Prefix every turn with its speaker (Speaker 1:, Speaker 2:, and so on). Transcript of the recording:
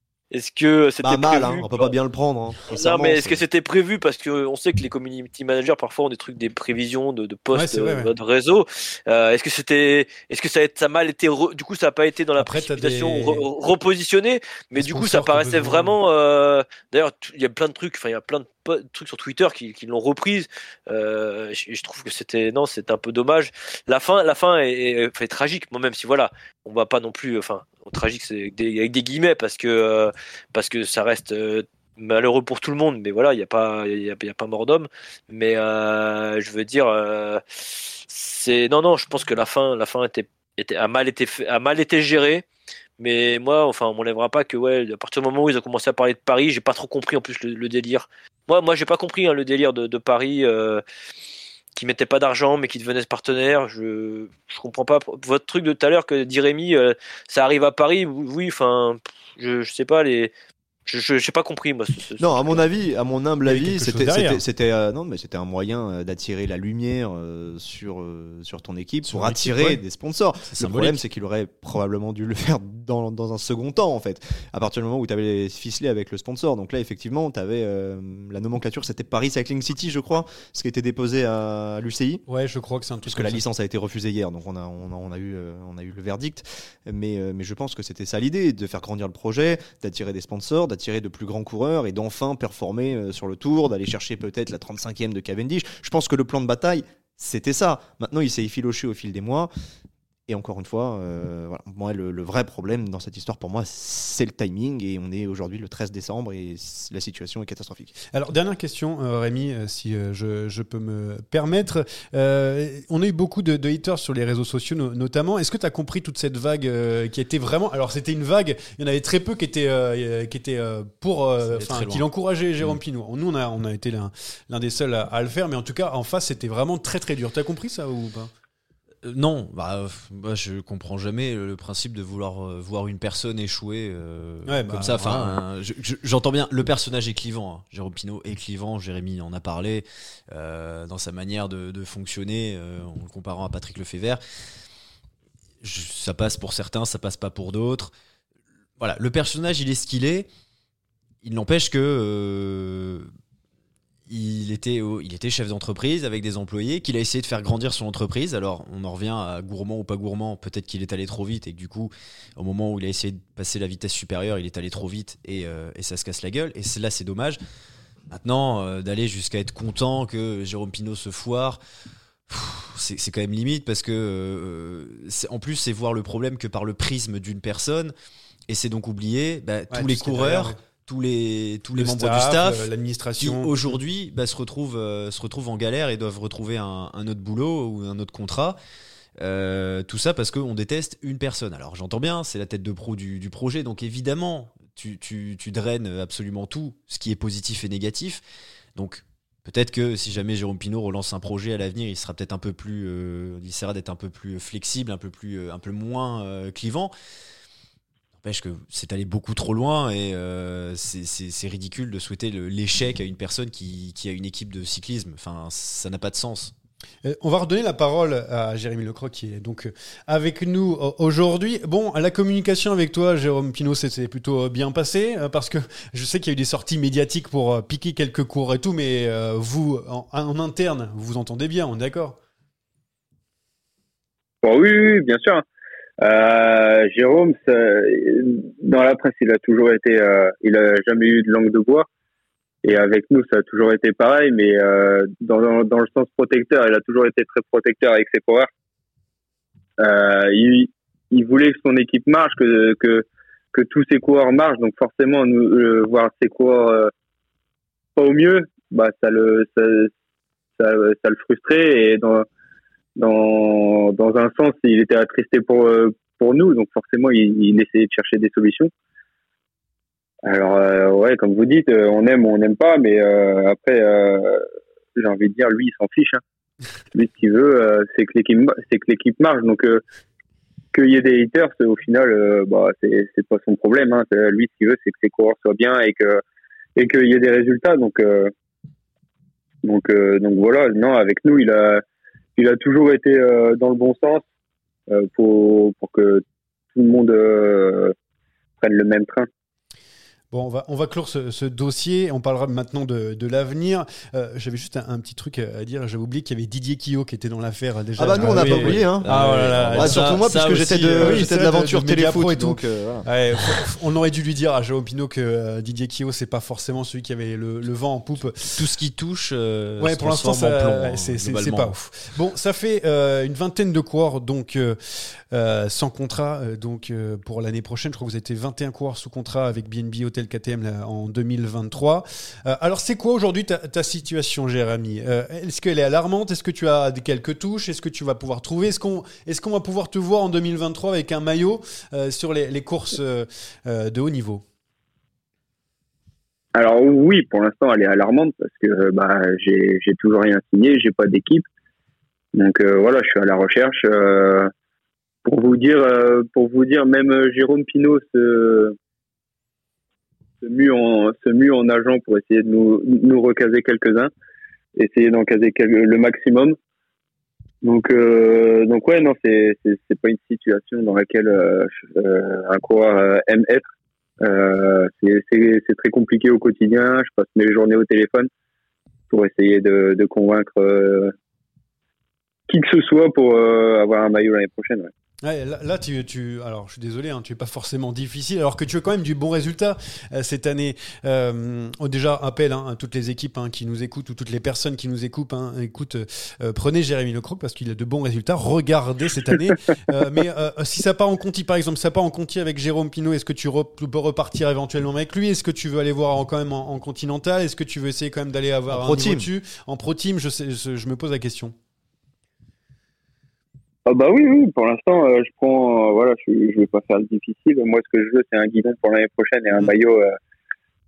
Speaker 1: Est-ce que c'était
Speaker 2: Pas mal,
Speaker 1: prévu
Speaker 2: hein, on peut pas bien le prendre. hein.
Speaker 1: non, mais est-ce
Speaker 2: c'est-
Speaker 1: que c'était prévu? Parce que on sait que les community managers parfois ont des trucs, des prévisions de, de postes
Speaker 3: c'est vrai,
Speaker 1: euh,
Speaker 3: ouais.
Speaker 1: de réseau. Euh, est-ce que c'était, est-ce que ça a, ça a mal été, re- du coup, ça n'a pas été dans la
Speaker 3: Après,
Speaker 1: précipitation
Speaker 3: des-
Speaker 1: re- repositionné, mais du coup, ça paraissait vraiment. euh, D'ailleurs, il y a plein de trucs. Enfin, il y a plein de trucs sur Twitter qui, qui l'ont reprise. Euh, je, je trouve que c'était non, c'était un peu dommage. La fin, la fin est, est- tragique. Moi, même si voilà, on va pas non plus. Enfin, tragique, avec des, guillemets parce que euh, parce que ça reste. euh, malheureux pour tout le monde, mais voilà, il n'y a pas, y a, pas mort d'homme. Mais euh, je veux dire, c'est non, non, je pense que la fin, la fin était, a mal été, a mal été gérée. Mais moi, enfin, on m'enlèvera pas que ouais, à partir du moment où ils ont commencé à parler de Paris, j'ai pas trop compris en plus le, délire. Moi, moi, j'ai pas compris hein, le délire de, Paris. Qui mettait pas d'argent mais qui devenait partenaire je je comprends pas votre truc de tout à l'heure que dit Rémi euh, ça arrive à Paris oui enfin je, je sais pas les je je- j'ai pas compris moi ce- ce-
Speaker 2: Non, à mon avis, à mon humble avis, c'était
Speaker 3: derrière.
Speaker 2: c'était c'était, euh, non, mais c'était un moyen euh, d'attirer la lumière euh, sur euh, sur ton équipe
Speaker 3: Sur
Speaker 2: pour attirer
Speaker 3: ouais.
Speaker 2: des sponsors. Le
Speaker 4: symbolique.
Speaker 2: problème, c'est qu'il aurait probablement dû le faire dans, dans un second temps, en fait. À partir du moment où tu avais ficelé avec le sponsor. Donc là, effectivement, tu avais la nomenclature, c'était Paris Cycling City, je crois, ce qui été déposé à l'UCI.
Speaker 3: Ouais, je crois que c'est un truc.
Speaker 2: Puisque la
Speaker 3: comme ça.
Speaker 2: licence a été refusée hier, donc on a, on a, on a eu, euh, on a eu le verdict. Mais, euh, mais je pense que c'était ça l'idée, de faire grandir le projet, d'attirer des sponsors, d'attirer de plus grands coureurs et d'enfin performer euh, sur le tour, d'aller chercher peut-être la 35e de Cavendish. Je pense que le plan de bataille, c'était ça. Maintenant, il s'est effiloché au fil des mois. Et encore une fois, euh, voilà. moi, le, le vrai problème dans cette histoire, pour moi, c'est le timing. Et on est aujourd'hui le 13 décembre et la situation est catastrophique.
Speaker 3: Alors, dernière question, euh, Rémi, euh, si euh, je, je peux me permettre. Euh, on a eu beaucoup de, de haters sur les réseaux sociaux, no- notamment. Est-ce que tu as compris toute cette vague euh, qui était vraiment. Alors, c'était une vague, il y en avait très peu qui étaient, euh, qui étaient pour. Enfin, qui l'encourageaient, Jérôme
Speaker 4: Mm.
Speaker 3: Pinot. Nous, on a, on a été l'un l'un des seuls à, à le faire, mais en tout cas, en face, c'était vraiment très très dur. Tu as compris ça ou pas?
Speaker 4: Non, bah, euh, moi je comprends jamais le, principe de vouloir euh, voir une personne échouer euh,
Speaker 3: Ouais, bah,
Speaker 4: comme ça. Enfin, euh, je- je- j'entends bien. Le personnage est clivant. hein. Jérôme Pinault est clivant. Jérémy en a parlé euh, dans sa manière de, de fonctionner euh, en le comparant à Patrick Lefebvre. Ça passe pour certains, ça passe pas pour d'autres. Voilà, le personnage il est ce qu'il est. Il n'empêche que euh, il était, au- il était chef d'entreprise avec des employés, qu'il a essayé de faire grandir son entreprise. Alors, on en revient à gourmand ou pas gourmand. Peut-être qu'il est allé trop vite et que du coup, au moment où il a essayé de passer la vitesse supérieure, il est allé trop vite et, euh, et ça se casse la gueule. Et là, c'est dommage. Maintenant, euh, d'aller jusqu'à être content que Jérôme Pinault se foire, c'est quand même limite parce que, euh, en plus, c'est voir le problème que par le prisme d'une personne. Et c'est donc oublier bah,
Speaker 3: Ouais,
Speaker 4: tous les coureurs. Tous les, tous les
Speaker 3: Le
Speaker 4: membres
Speaker 3: staff,
Speaker 4: du staff
Speaker 3: euh,
Speaker 4: qui
Speaker 3: l'administration.
Speaker 4: aujourd'hui bah, se, retrouvent, euh, se retrouvent en galère et doivent retrouver un, un autre boulot ou un autre contrat. Euh, tout ça parce qu'on déteste une personne. Alors j'entends bien, c'est la tête de proue du, du projet, donc évidemment, tu, tu, tu draines absolument tout, ce qui est positif et négatif. Donc peut-être que si jamais Jérôme Pinault relance un projet à l'avenir, il sera peut-être un peu plus, euh, il essaiera d'être un peu plus flexible, un peu plus, un peu moins clivant. N'empêche que c'est allé beaucoup trop loin et euh, c'est- ridicule de souhaiter l'échec à une personne qui, qui a une équipe de cyclisme. Enfin, ça n'a pas de sens.
Speaker 3: Euh, On va redonner la parole à Jérémy Lecroc qui est donc euh, avec nous euh, aujourd'hui. Bon, la communication avec toi, Jérôme Pinault, c'était plutôt bien passé parce que je sais qu'il y a eu des sorties médiatiques pour piquer quelques cours et tout, mais vous, en, en interne, vous vous entendez bien, on est d'accord?
Speaker 5: Bon, oui, oui, oui, bien sûr. Euh, Jérôme, dans la presse, il a toujours été, euh, il a jamais eu de langue de bois. Et avec nous, ça a toujours été pareil, mais euh, dans, dans, dans le sens protecteur, il a toujours été très protecteur avec ses coureurs. Il, il voulait que son équipe marche, que, que, que tous ses coureurs marchent. Donc forcément, nous, euh, voir ses coureurs euh, pas au mieux, bah ça le, ça, ça, ça le frustrait. Et dans, dans, dans un sens, il était attristé pour, euh, pour nous, donc forcément, il, il essayait de chercher des solutions. Alors, euh, ouais, comme vous dites, euh, on aime ou on n'aime pas, mais euh, après, euh, j'ai envie de dire, lui, il s'en fiche. Hein. Lui, ce qu'il veut, c'est que l'équipe, c'est que l'équipe marche. Donc, qu'il y ait des haters, au final, bah, c'est, pas son problème. Hein. Lui, ce qu'il veut, c'est que ses coureurs soient bien et que et qu'il y ait des résultats. Donc, donc, donc voilà. Non, avec nous, il a, il a toujours été euh, dans le bon sens euh, pour, pour que tout le monde euh, prenne le même train.
Speaker 3: Bon, on va, on va clore ce, ce dossier. On parlera maintenant de, de l'avenir. Euh, J'avais juste un, un petit truc à dire. J'avais oublié qu'il y avait Didier Quillot qui était dans l'affaire déjà.
Speaker 2: Ah bah nous on n'a
Speaker 3: oui,
Speaker 2: pas oublié hein.
Speaker 3: Ah, voilà, là,
Speaker 2: Ah,
Speaker 3: ça-
Speaker 2: surtout moi puisque j'étais de,
Speaker 3: euh, oui, ça,
Speaker 2: de l'aventure téléfoot
Speaker 3: et tout.
Speaker 2: donc euh, voilà.
Speaker 3: Ouais, faut- on aurait dû lui dire à Jérôme Pinault que euh, Didier Quillot, c'est pas forcément celui qui avait le, le vent en poupe.
Speaker 4: Tout ce qui touche, euh,
Speaker 3: Ouais, pour l'instant,
Speaker 4: hein,
Speaker 3: c'est pas ouf. Bon, ça fait euh, une vingtaine de coureurs donc euh, euh, sans contrat euh, donc euh, pour l'année prochaine. Je crois que vous étiez 21 coureurs sous contrat avec BNB Hotel KTM là, en 2023. Euh, alors, c'est quoi aujourd'hui ta, situation, Jérémy? Euh, Est-ce qu'elle est alarmante? Est-ce que tu as quelques touches? Est-ce que tu vas pouvoir trouver? Est-ce qu'on va pouvoir te voir en 2023 avec un maillot euh, sur les, courses de haut niveau?
Speaker 5: Alors oui, pour l'instant, elle est alarmante parce que bah, j'ai toujours rien signé, j'ai pas d'équipe. Donc voilà, je suis à la recherche. pour vous dire, pour vous dire, même Jérôme Pinault se, se mue en se mue en agent pour essayer de nous nous recaser quelques-uns, essayer d'en caser le maximum. Donc euh, donc ouais, non, c'est c'est pas une situation dans laquelle euh, euh, un coureur euh, aime être. Euh, c'est très compliqué au quotidien. Je passe mes journées au téléphone pour essayer de, convaincre qui que ce soit pour avoir un maillot l'année prochaine. Ouais,
Speaker 3: là, là, tu, tu, alors je suis désolé, hein, tu es pas forcément difficile, alors que tu as quand même du bon résultat euh, cette année. Euh, oh, déjà, appel hein, à toutes les équipes hein, qui nous écoutent ou toutes les personnes qui nous écoutent, hein, écoute, euh, prenez Jérémy Lecroc parce qu'il a de bons résultats. Regardez cette année. Euh, mais euh, si ça part en Conti, par exemple, ça part en Conti avec Jérôme Pinot, est-ce que tu, re- peux repartir éventuellement avec lui? Est-ce que tu veux aller voir en- quand même en, en continental? Est-ce que tu veux essayer quand même d'aller avoir
Speaker 2: En
Speaker 3: un
Speaker 2: pro team.
Speaker 3: dessus? En pro team, je, sais, je, je me pose la question.
Speaker 5: Ah bah oui, oui. Pour l'instant, euh, je prends. euh, voilà, je, je vais pas faire le difficile. Moi, ce que je veux, c'est un guidon pour l'année prochaine et un
Speaker 3: Mm.
Speaker 5: maillot euh,